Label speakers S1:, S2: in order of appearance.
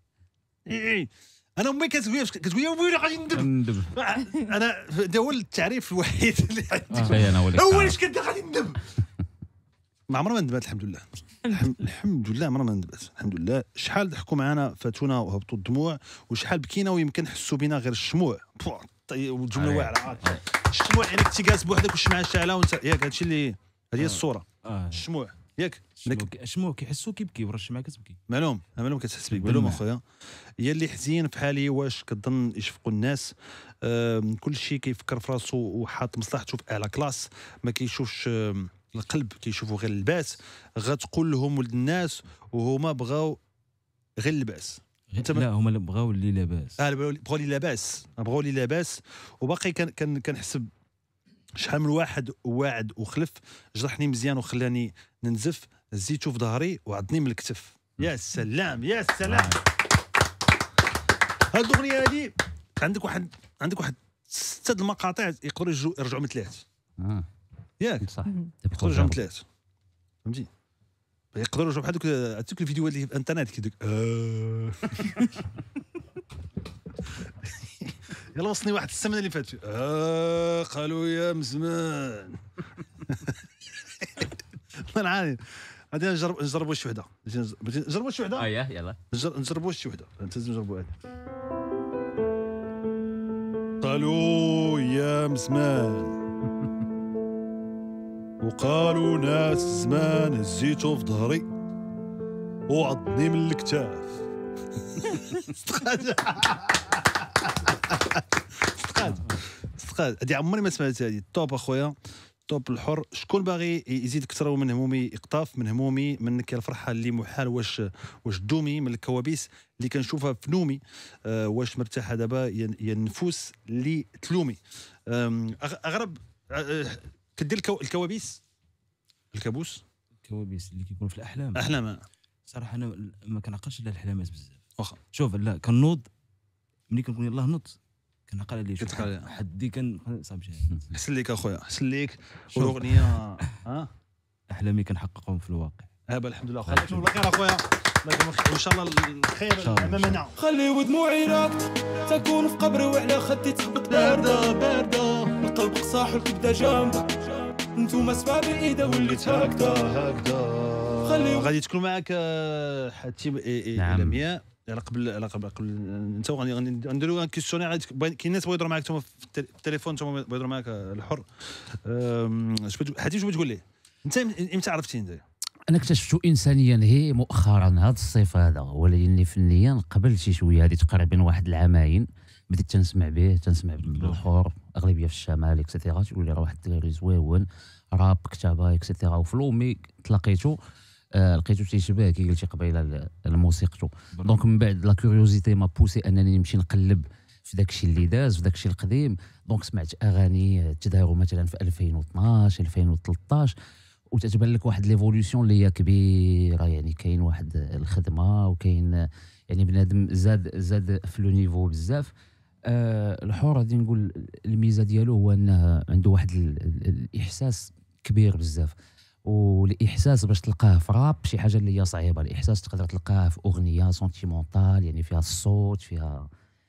S1: أنا امي كتقول كتقول لي ويلي غادي ندب
S2: ندب
S1: أنا هذا هو التعريف الوحيد اللي عندي.
S2: أنا
S1: اول اش كنت غادي ندب. ما عمرها ما ندبات الحمد لله. الحم- الحمد لله عمرها ما ندبات الحمد لله. شحال ضحكوا معنا فاتونا وهبطوا الدموع وشحال بكينا ويمكن حسوا بنا غير الشموع. والجمله. واعره. الشموع يعني كنتي جالس بوحدك والشمعه شاعله وانت ياك هادشي اللي هذه هي الصورة.
S3: آه.
S1: الشموع. ياك.
S3: شمو كي- شمو كيحسوا كيبكي ورا الشمعه كتبكي؟
S1: معلوم معلوم كتحس بك
S3: بالماء.
S1: معلوم أخويا. هي اللي حزين في حالي واش كتظن يشفقوا الناس. كل شيء كيفكر في راسو وحاط مصلحته في اعلى كلاس. ما كيشوفش القلب كيشوفوا غير اللباس غتقول لهم ولد الناس وهما بغاو غير اللباس
S3: لا هما اللي بغاو اللي لاباس.
S1: آه بغاو بغاو لي لاباس. بغاو لي لاباس. وباقي كان كان كنحسب شحال من واحد واعد وخلف جرحني مزيان وخلاني ننزف. زيتو في ظهري وعضني من الكتف. يا سلام يا سلام. هاد الأغنية هادي عندك واحد عندك واحد ستة المقاطع يقدروا يرجعوا من ثلاث ياك.
S2: صح.
S1: يقدروا يرجعوا من ثلاث فهمتي؟ يقدروا يرجعوا بحال دوك الفيديوهات اللي في الانترنت كي دوك آه. يلا وصلني واحد السمنة اللي فاتت. آه قالوا يا مزمان. والله العظيم غادي نجرب نجربوا شي وحده بغيتي نجربوا شي وحده
S2: اييه يلا.
S1: نجر- نجربوا شي وحده أنت لازم نجربوا هذه. قالوا يا مزمان. وقالوا ناس زمان هزيتو في ظهري. وعضني من الكتاف. استقاد استقاد هذه عمري ما سمعت هذه توب أخويا. توب الحر. شكون باغي يزيد أكثر من همومي يقطاف من همومي منك الفرحة اللي محال واش واش دومي من الكوابيس اللي كنشوفها في نومي. آه واش مرتاحة دابا يا النفوس اللي تلومي. أغرب آه، كدير الكو- الكوابيس؟ الكابوس؟
S3: الكوابيس اللي كيكونوا في الأحلام.
S1: أحلام.
S3: صراحة أنا ما كنعقلش على الحلامات بزاف.
S1: واخا.
S3: شوف لا كنوض ملي كنقول يلاه نوض كنعقل عليه
S1: كتعقل.
S3: حدي كان صعب شي
S1: حسن ليك أخويا حسن ليك. والأغنية ها؟
S3: أحلامي كنحققهم في الواقع.
S1: هذا الحمد لله. الله يكون بالخير أخويا. وإن شاء الله الخير. أمامنا.
S4: خلي دموعي راقت تكون في قبري وعلى خدي تهبط باردة باردة. القلب قصاح والكبدة جامدة. انتوما سباب الايدة وليت هكذا
S1: هكذا غادي تكون معك آه، حتيم إي- إي-
S2: نعم.
S1: على قبل على قبل قبل انت غادي- باين- كاين ناس بغاو يهضروا معاك في التل- في التليفون أنتم بغاو معاك آه، الحر. حتيم شنو بتقول؟ ليه انت إمتى عرفتي انت.
S2: أنا اكتشفتو انسانيا هي مؤخرا هذا الصيف هذا ولكن فنيا قبل شي شوية هذه تقريبا واحد العامين بديت تنسمع به تنسمع بالاخر أغلبية في الشمال اكسيتيرا تقول لي راه واحد الدراري زويون راب كتابة اكسيتيرا وفلومي تلاقيتو لقيتو تيشبه كي قلتي قبيلة لموسيقته دونك من بعد لا كيوريوزيتي ما بوسي أنني نمشي نقلب في داك الشيء اللي داز في داك الشيء القديم. دونك سمعت أغاني تداروا مثلا في 2012 2013 وتتبان لك واحد ليفولوسيون اللي هي كبيرة. يعني كاين واحد الخدمة وكاين يعني بنادم زاد زاد في لو نيفو بزاف. آه الحور غادي نقول الميزة ديالو هو إنه عنده واحد ال- ال- الإحساس كبير بزاف. والإحساس باش تلقاه في راب شي حاجة اللي هي صعيبة. الإحساس تقدر تلقاه في أغنية سونتيمونتال يعني فيها الصوت فيها